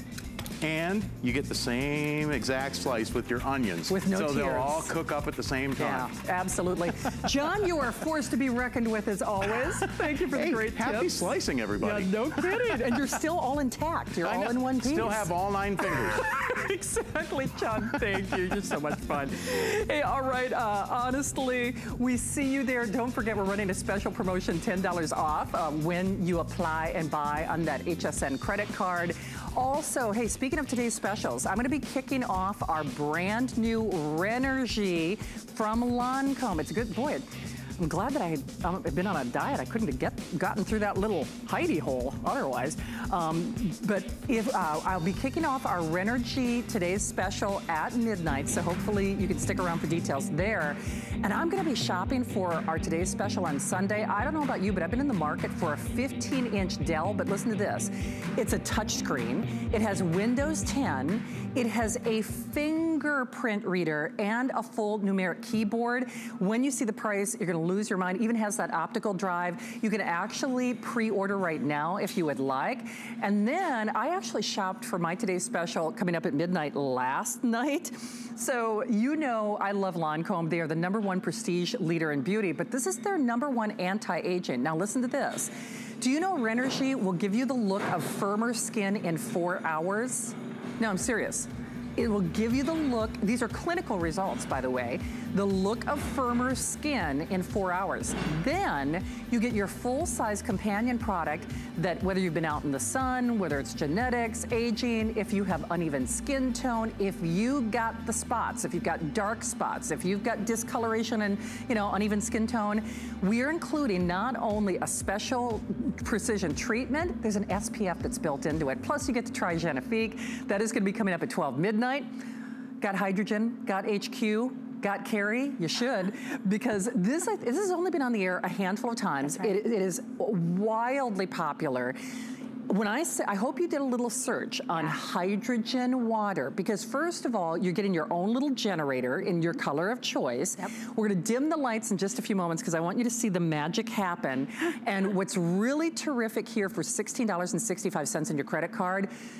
and you get the same exact slice with your onions. With no So tears. they'll all cook up at the same time. Yeah, absolutely. John, you are a force to be reckoned with as always. Thank you for hey, the great happy tips. slicing, everybody. Yeah, no kidding. and you're still all intact. You're all in one piece. Still have all nine fingers. exactly, John. Thank you. You're so much fun. Hey, all right. Uh, honestly, we see you there. Don't forget, we're running a special promotion, $10 off uh, when you apply and buy on that HSN credit card. Also, hey, speaking of today's specials, I'm gonna be kicking off our brand new Renergie from Lancome. It's a good, boy, I'm glad that I had been on a diet. I couldn't have get, gotten through that little hidey hole otherwise. Um, but if uh, I'll be kicking off our Renergie today's special at midnight, so hopefully you can stick around for details there. And I'm gonna be shopping for our today's special on Sunday. I don't know about you, but I've been in the market for a 15 inch Dell, but listen to this. It's a touchscreen. It has Windows 10. It has a fingerprint reader and a full numeric keyboard. When you see the price, you're gonna lose your mind. Even has that optical drive. You can actually pre-order right now if you would like. And then I actually shopped for my today's special coming up at midnight last night. So you know I love Lancome. They are the number one prestige leader in beauty, but this is their number one anti-aging. Now listen to this. Do you know Renergie will give you the look of firmer skin in four hours? No, I'm serious. It will give you the look, these are clinical results, by the way, the look of firmer skin in four hours. Then you get your full-size companion product that whether you've been out in the sun, whether it's genetics, aging, if you have uneven skin tone, if you got the spots, if you've got dark spots, if you've got discoloration and you know uneven skin tone, we're including not only a special precision treatment, there's an SPF that's built into it. Plus you get to try Genifique. That is gonna be coming up at 12 midnight. Got hydrogen, got HQ, got Keri? You should, because this, this has only been on the air a handful of times. Right. It, it is wildly popular when I say, I hope you did a little search on hydrogen water because first of all, you're getting your own little generator in your color of choice. Yep. We're gonna dim the lights in just a few moments because I want you to see the magic happen. and what's really terrific here for $16.65 in your credit card,